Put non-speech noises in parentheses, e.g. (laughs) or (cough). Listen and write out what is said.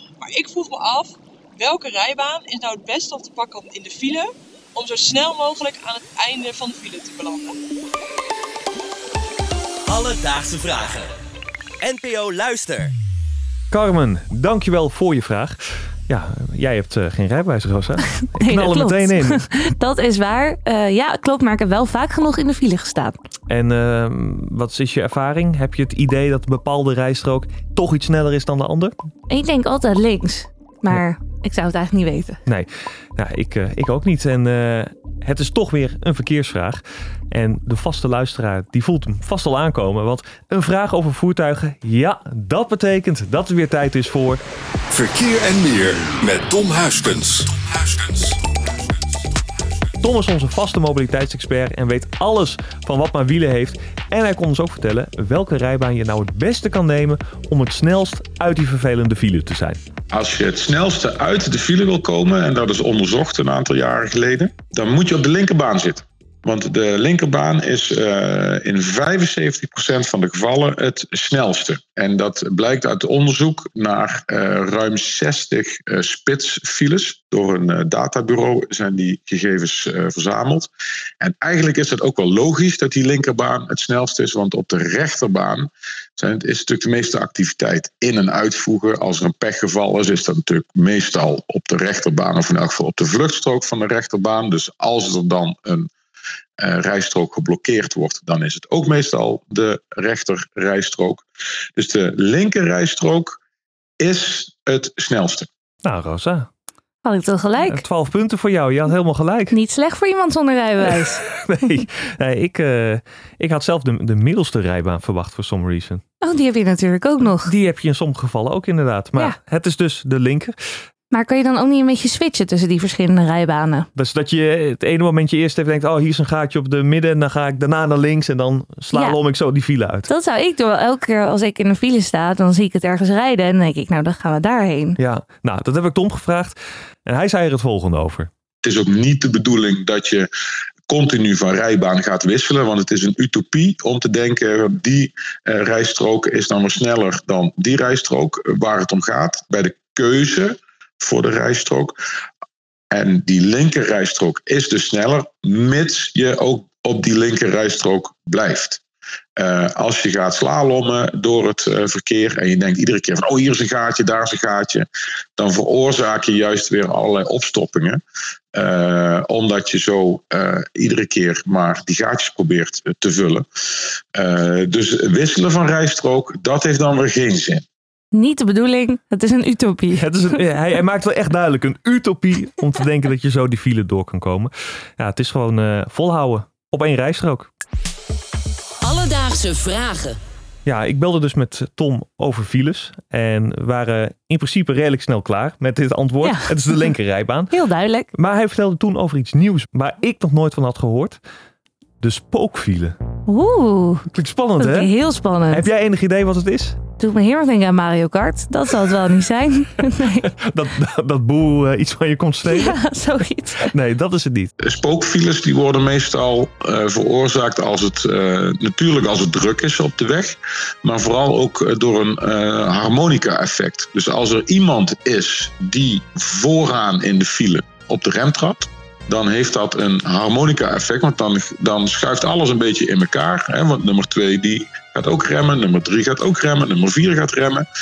Maar ik vroeg me af, welke rijbaan is nou het beste om te pakken in de file om zo snel mogelijk aan het einde van de file te belanden? Alledaagse vragen. NPO Luister. Carmen, dankjewel voor je vraag. Ja, jij hebt eh, geen rijbewijs, Rosa. (laughs) Ik Nee, knal er meteen in. (laughs) Dat is waar. Eh, ja, klopt, maar ik heb wel vaak genoeg in de file gestaan. En ehm, wat is je ervaring? Heb je het idee dat een bepaalde rijstrook toch iets sneller is dan de ander? Ik denk altijd links, maar ik zou het eigenlijk niet weten. Nee, nou, ik, eh, ik ook niet. En het is toch weer een verkeersvraag. En de vaste luisteraar die voelt hem vast al aankomen. Want een vraag over voertuigen, ja, dat betekent dat er weer tijd is voor... Verkeer en meer met Tom Huiskens. Tom is onze vaste mobiliteitsexpert en weet alles van wat maar wielen heeft. En hij kon ons ook vertellen welke rijbaan je nou het beste kan nemen om het snelst uit die vervelende file te zijn. Als je het snelste uit de file wil komen, en dat is onderzocht een aantal jaren geleden, dan moet je op de linkerbaan zitten. Want de linkerbaan is eh, in 75% van de gevallen het snelste. En dat blijkt uit onderzoek naar eh, ruim 60 eh, spitsfiles. Door een databureau zijn die gegevens verzameld. En eigenlijk is het ook wel logisch dat die linkerbaan het snelste is. Want op de rechterbaan zijn, is natuurlijk de meeste activiteit in- en uitvoegen. Als er een pechgeval is, is dat natuurlijk meestal op de rechterbaan. Of in elk geval op de vluchtstrook van de rechterbaan. Dus als er dan een eh, rijstrook geblokkeerd wordt, dan is het ook meestal de rechter rijstrook. Dus de linker rijstrook is het snelste. Nou, Rosa, Had ik toch gelijk? 12 punten voor jou. Je had helemaal gelijk. Niet slecht voor iemand zonder rijbewijs. (laughs) Nee, nee, ik, eh, ik had zelf de, de middelste rijbaan verwacht voor some reason. Oh, die heb je natuurlijk ook nog. Die heb je in sommige gevallen ook inderdaad. Maar Ja. het is dus de linker. Maar kan je dan ook niet een beetje switchen tussen die verschillende rijbanen? Dus dat je het ene momentje eerst even denkt, oh hier is een gaatje op de midden. En dan ga ik daarna naar links en dan slalom ik zo die file uit. Dat zou ik doen. Elke keer als ik in een file sta, dan zie ik het ergens rijden. En dan denk ik, nou, dan gaan we daarheen. Ja, nou dat heb ik Tom gevraagd. En hij zei er het volgende over. Het is ook niet de bedoeling dat je continu van rijbaan gaat wisselen. Want het is een utopie om te denken, die eh, rijstrook is dan weer sneller dan die rijstrook. Waar het om gaat, bij de keuze voor de rijstrook. En die linker rijstrook is dus sneller, mits je ook op die linker rijstrook blijft. Eh, als je gaat slalommen door het eh, verkeer en je denkt iedere keer van oh hier is een gaatje, daar is een gaatje, dan veroorzaak je juist weer allerlei opstoppingen. Eh, omdat je zo iedere keer maar die gaatjes probeert te vullen. Dus wisselen van rijstrook, dat heeft dan weer geen zin. Niet de bedoeling, het is een utopie. Het is een, hij, hij maakt wel echt duidelijk een utopie om te denken dat je zo die file door kan komen. Ja, het is gewoon eh, volhouden op één rijstrook. Alledaagse vragen. Ja, ik belde dus met Tom over files. En we waren in principe redelijk snel klaar met dit antwoord. Ja. Het is de linkerrijbaan. (laughs) Heel duidelijk. Maar hij vertelde toen over iets nieuws waar ik nog nooit van had gehoord. De spookfile. Oeh, Klinkt spannend, hè? heel spannend. Heb jij enig idee wat het is? Doet me heel erg denken aan Mario Kart. Dat zal het wel niet zijn. (laughs) (laughs) nee. Dat, dat, dat boel eh, iets van je komt stelen? Ja, zoiets. Nee, dat is het niet. Spookfiles die worden meestal eh, veroorzaakt als het, eh, natuurlijk als het druk is op de weg, maar vooral ook door een eh, harmonica-effect. Dus als er iemand is die vooraan in de file op de rem trapt, dan heeft dat een harmonica-effect, want dan, dan schuift alles een beetje in elkaar. Hè? Want nummer twee die gaat ook remmen, nummer drie gaat ook remmen, nummer vier gaat remmen.